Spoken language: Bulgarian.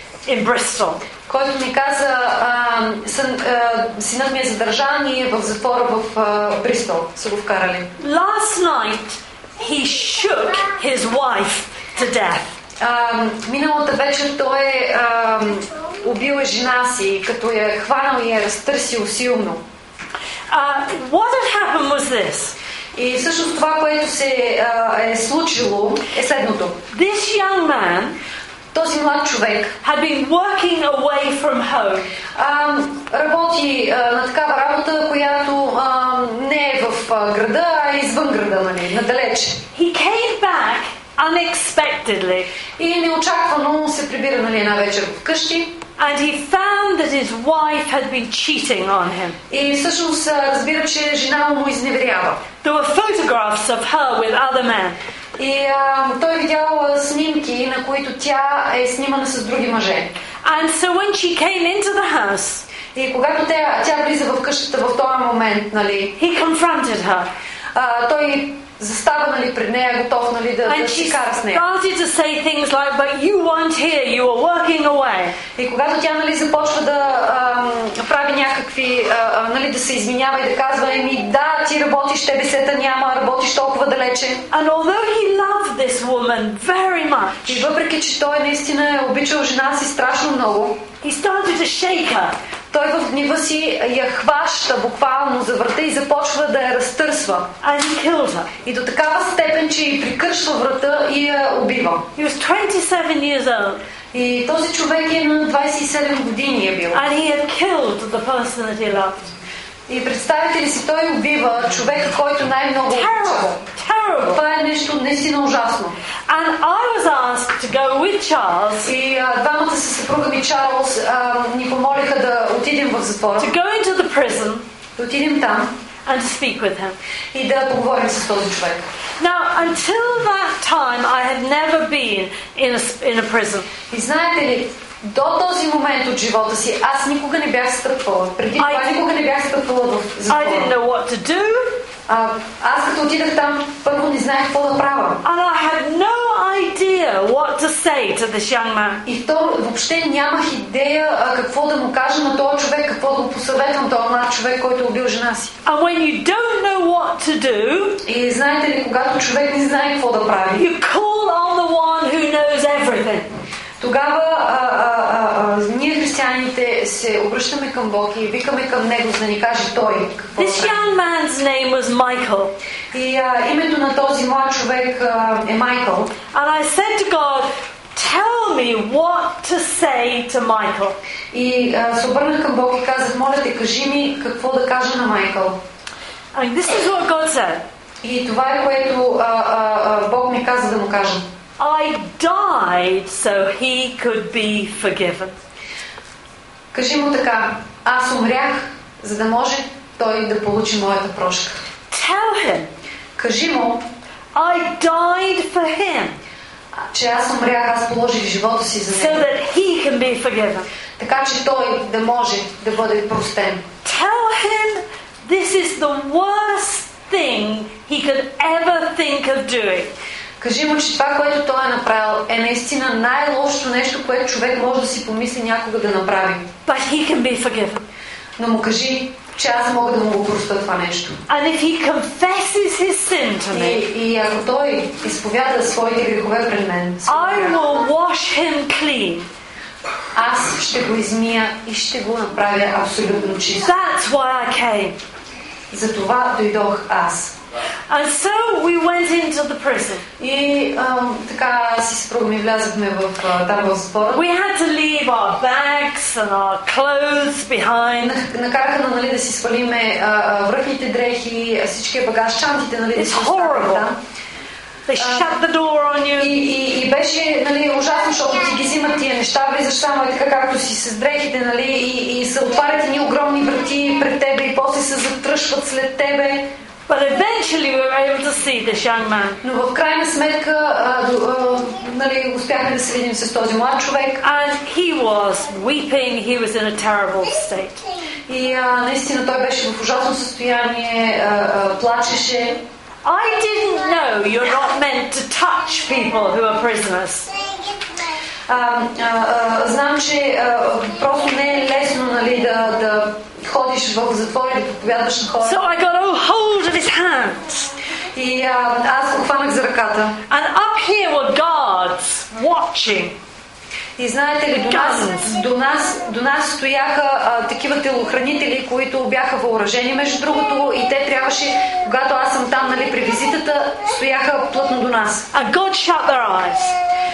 in Bristol." който ми каза, а, сън, а, синът ми е задържан и е в затвора в а, Бристол, са го вкарали. Last night, he shook his wife to death. А, миналата вечер той е а, убил е жена си, като я е хванал и я е разтърсил силно. Uh, what had happened was this И всъщност това, което се а, е случило е следното. this young man Този млад човек had been working away from home, а, работи а, на такава работа, която а, не е в а, града, а е извън града, нали, надалеч. he came back unexpectedly И неочаквано се прибира нали, една вечер вкъщи. and he found that his wife had been cheating on him. И всъщност а, разбира, че жена му му изневерява. There were photographs of her with other men. И а, той е видял а, снимки, на които тя е снимана с други мъже. And so when she came into the house, И когато тя, тя влиза в къщата в този момент, нали, he confronted her а, той застава нали, пред нея, готов нали, да, да and she си кара с нея. started to say things like, But you weren't here, you were working away. И когато тя нали, започва да ам, прави някакви, а, а, нали, да се изминява и да казва, еми да, ти работиш, тебе сета няма, работиш толкова далече. And although he loved this woman very И much, въпреки, че той наистина е обичал жена си страшно много, he started to shake her. той в гнева си я хваща буквално за врата и започва да я разтърсва. and he killed her. И до такава степен, че й прикършва врата и я убива. He was 27 years old И този човек е на 27 години е бил. and he had killed the person that he loved. И представете ли си, той убива човека, който най-много обича. Terrible, terrible. Това е нещо наистина ужасно. And I was asked to go with Charles И а, двамата със съпруга ми Чарлз а, ни помолиха да отидем в затвора. to go into the prison Да отидем там and to speak with him. и да поговорим с този човек. Now, until that time, I had never been in a, s- in a prison. И знаете ли, до този момент от живота си аз никога не бях стъпвала. Преди това I- никога не бях стъпвала в I didn't затвора. know what to do, А, аз като отидах там, първо не знаех какво да правя. and I had no idea what to say to this young man. И второ, въобще нямах идея а, какво да му кажа на този човек, какво да го посъветвам този млад човек, който е убил жена си. And when you don't know what to do, И знаете ли, когато човек не знае какво да прави, you call on the one who knows everything. тогава а, а, а, а, ние християните се обръщаме към Бог и викаме към Него, за да ни каже Той какво да This прави. young man's name was Michael, И а, името на този млад човек а, е Майкъл. and I said to God, Tell me what to say to Michael. И а, се обърнах към Бог и казах, моля те, кажи ми какво да кажа на Майкъл. And this is what God said И това е което а, а, а, Бог ми каза да му кажа. I died so he could be forgiven. Кажи му така, аз умрях, за да може той да получи моята прошка. Tell him, Кажи му, I died for him че аз умрях, аз положих живота си за so него. that he can be forgiven. Така че той да може да бъде простен. Tell him this is the worst thing he could ever think of doing. Кажи му, че това, което той е направил, е наистина най-лошото нещо, което човек може да си помисли някога да направи. but he can be forgiven. Но му кажи, че аз мога да му го простя това нещо. And if he confesses his sin to И, me, и ако той изповяда своите грехове пред мен, I will wash him clean. аз ще го измия и ще го направя абсолютно чист. That's why I came. Затова дойдох аз. And so we went into the prison. И а, така си съпруга ми влязахме в а, там в затвора. We had to leave our bags and our clothes behind. Накараха на нали, да си свалиме а, а, връхните дрехи, всичкия багаж, чантите, нали, да It's си оставим horrible. там. They shut the door on И, you. и, и беше нали, ужасно, защото ти ги взимат тия неща, влизаш само и така както си с дрехите, нали, и, и се отварят едни огромни врати пред тебе и после се затръшват след тебе. But eventually we were able to see this young man. Но в крайна сметка а, до, а, нали, успяхме да се видим с този млад човек And he was weeping. He was in a terrible state. и а, наистина той беше в ужасно състояние, а, а, плачеше. I didn't know you're not meant to touch people who are prisoners. А, а, а, знам, че а, просто не е лесно нали, да, да ходиш в затвор и да проповядваш на So хора. I got a hold of his hands. И а, аз го хванах за ръката. And up here were guards watching. И знаете ли, до нас, до нас, до нас стояха а, такива телохранители, които бяха въоръжени, между другото, и те трябваше, когато аз съм там, нали, при визитата, стояха плътно до нас. And God shut their eyes.